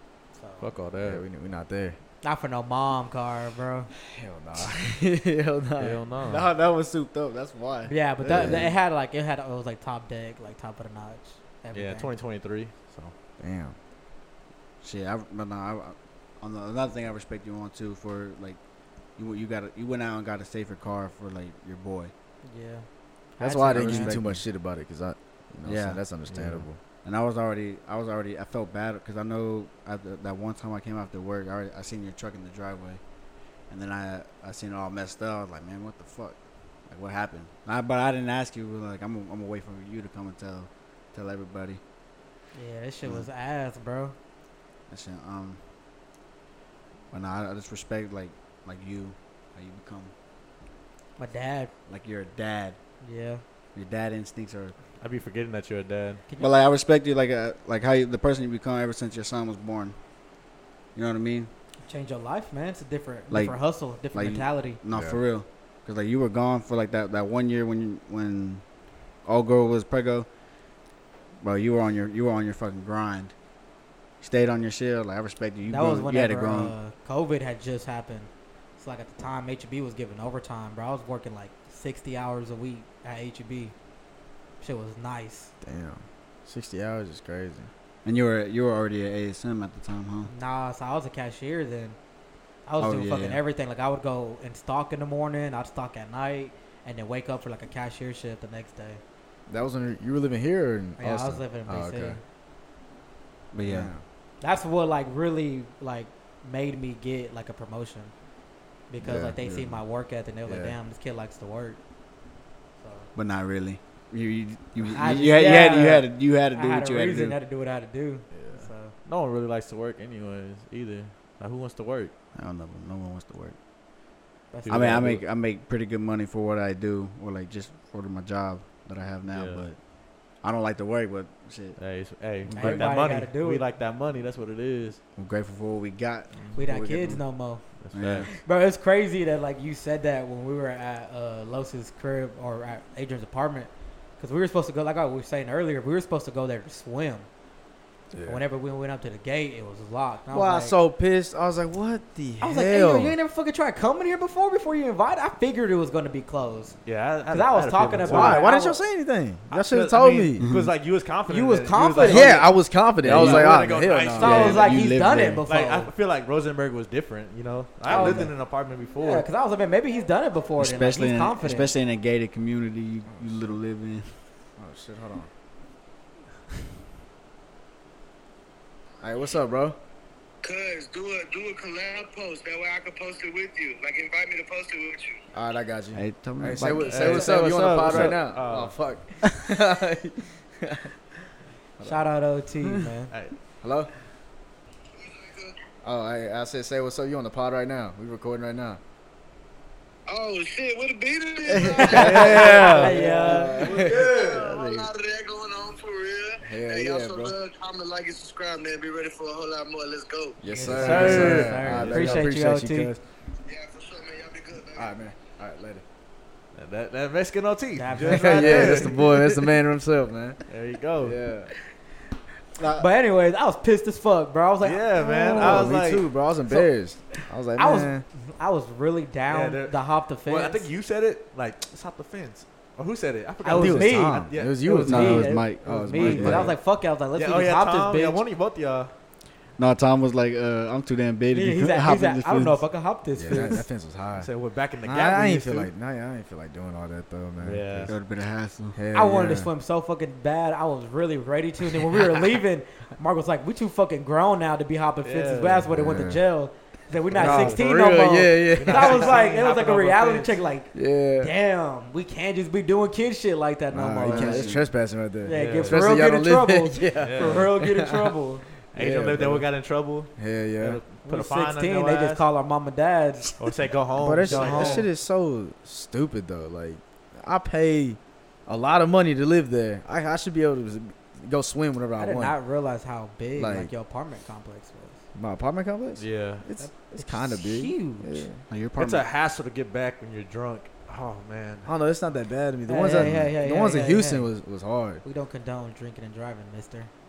So. Fuck all Yeah, that. we, we not there. Not for no mom car, bro. Hell nah. Hell nah. Hell no. no, that was souped up. That's why. Yeah, but that, Yeah. it had like it had it was like top deck, like top of the notch. Yeah, Everything. 2023. So Damn. Shit, I no, no, I, I- on the, another thing I respect you on too for like you you got you went out and got a safer car for like your boy. Yeah. That's I'd why I say didn't that. give you too much shit about it, cause I, you know, Yeah. yeah, that's understandable. And I was already I was already I felt bad because I know at the, that one time I came after work I already, I seen your truck in the driveway, and then I I seen it all messed up. I was like, man, what the fuck? Like what happened? And I, but I didn't ask you. Like I'm I'm gonna wait for you to come and tell tell everybody. Yeah, this shit Mm. was ass, bro. That shit. Um. But no, I, I just respect like like you, how you become My dad. like you're a dad. Yeah. Your dad instincts are. I'd be forgetting that you're a dad. But like I respect you like uh like how you, the person you become ever since your son was born. You know what I mean? Change your life, man. It's a different Like- different hustle, different like- mentality. No, Yeah. for real. Cause like you were gone for like that, that one year when you when all girl was prego, bro. You were on your you were on your fucking grind. Stayed on your shit. Like I respect you. You, that grown- was you had it whenever grown. uh, COVID had just happened. It's like at the time HEB was giving overtime, bro. I was working like sixty hours a week at HEB. Shit was nice. Damn. Sixty hours is crazy. and you were you were already at ASM at the time, huh? Nah, so I was a cashier then. I was Oh, doing yeah, fucking yeah. everything. Like I would go and stock in the morning, I'd stock at night, and then wake up for like a cashier shift the next day. That was when you were living here. Or in Yeah, I was Austin? living in Bay Oh, okay. City. But yeah, Damn. That's what like really like made me get like a promotion because Yeah, like they yeah. see my work ethic and they were like, Yeah. damn, this kid likes to work. So but not really. You you you, you, I had, you had just- you had to, you had to I do had what a you had to reason do. I had to do what I had to do. Yeah. So No one really likes to work, anyways, either. Like, who wants to work? I don't know. but No one wants to work. that's I I it. mean, I do make I make pretty good money for what I do, or like just for my job that I have now. Yeah. But I don't like to work. But shit, Hey, it's, hey, we like Everybody that money. gotta do we it. like that money. That's what it is. I'm grateful for what we got. we Before not we get kids to- no more. That's Yeah. facts. Bro, it's crazy that like you said that when we were at uh, Los's crib or at Adrian's apartment, because we were supposed to go. Like I was saying earlier, we were supposed to go there to swim. Yeah. And Whenever we went up to the gate, it was locked. And Well, I was was like, so pissed. I was like, "What the I was like, hey, hell?" yo, you ain't never fucking tried coming here before before you invited. I figured it was gonna be closed. Yeah, I, I was talking about Why? Dude, Why I didn't y'all was- say anything? Y'all should have told me. Because like you was confident. You was in it. confident. like, Yeah, I was confident. I was Yeah, like, you ah, wanna go hell nice no. So Yeah, I was like, you he's lived done there. it before. Like I feel like Rosenberg was different. You know, I Oh, lived yeah. in an apartment before. yeah, because I was like, man, maybe he's done it before. then, like, especially he's in, confident. especially in a gated community you, you little live in. Oh shit, hold on. Hey, what's up, bro? Cuz, do a do a collab post. That way I can post it with you. Like invite me to post it with you. All right, I got you. Hey, Hey, tell me say, about what, it. say Hey, what's say up. what's you on the pod up, what's right up? now? Uh, oh fuck. Shout out OT, man. Hey, Hello. Oh, hey, I said, say what's up. You on the pod right now? We recording right now. Oh shit, what a beat it is. Yeah. yeah. Yeah, a whole lot of that going on for real. Hell hey, yeah, y'all so bro. love, comment, like, and subscribe, man. Be ready for a whole lot more. Let's go. Yes, Yes, sir. sir. Yes, sir. Sir. All right, man. Appreciate you, Appreciate OT. you, cuz. Yeah, for sure, man. Y'all be good, man. All Uh, right, man. All right, later. that, that Mexican OT. Nah, Just yeah, right there. that's the boy. That's the man himself, man. There you go. Yeah, Yeah. But anyways, I was pissed as fuck, bro. I was like, man. Oh, I was me like, too, bro. I was embarrassed. I was like, I was- man. I was really down Yeah, that- to hop the fence. Well, I think you said it. Like, let's hop the fence. Or who said it? I forgot. I was who Dude, said me. it. Tom. Yeah, It was it you. was or No, Tom. me. it It- was Mike. Oh, it was me, Mike. because I was like, fuck it. I was like, let's Yeah, see oh if yeah, hop Tom. this bitch. Yeah, one of both of y'all. No, Tom was like, uh, "I'm too damn big to Yeah, be he's at, he's hopping at, this I don't know fence." if I can hop this yeah, that, fence. that fence was high. So we're back in the Nah, gap. I we ain't used feel to. like, nah, I ain't feel like doing all that though, man. Yeah. That would have been a hassle. Hell I wanted yeah. to swim so fucking bad. I was really ready to. And then when we were leaving, Mark was like, "We too fucking grown now to be hopping fences." Yeah. But that's when it went to Yeah. jail. He said, "We're not Nah, 16 for no real, more." Yeah, You're not I was 16, like, it was like hopping a over a reality fence. check. Like, yeah, yeah. damn, we can't just be doing kid shit like that no Nah, more. you can't. It's Yeah. trespassing right there. yeah, Yeah. get for Especially y'all real, get in don't live trouble. there. yeah. Yeah. For real, get in trouble. Angel Yeah, lived there. bro. We got in trouble. Hell yeah. Gotta Put We're a fine on 16. your They ass. just call our mom and dads. or say go home. But that, shit, Go that home. shit is so stupid though. Like, I pay a lot of money to live there. I, I should be able to go swim whenever I, I did want. not realize how big like, Like- your apartment complex was. My apartment complex. yeah, It's it's kind of big. Huge. Yeah. Like, your it's a apartment, hassle to get back when you're drunk. Oh man, I don't know. It's not that bad to me. The Yeah, ones yeah, that, yeah, yeah, the yeah, ones yeah, in Houston yeah. was was hard. We don't condone drinking and driving, Mister.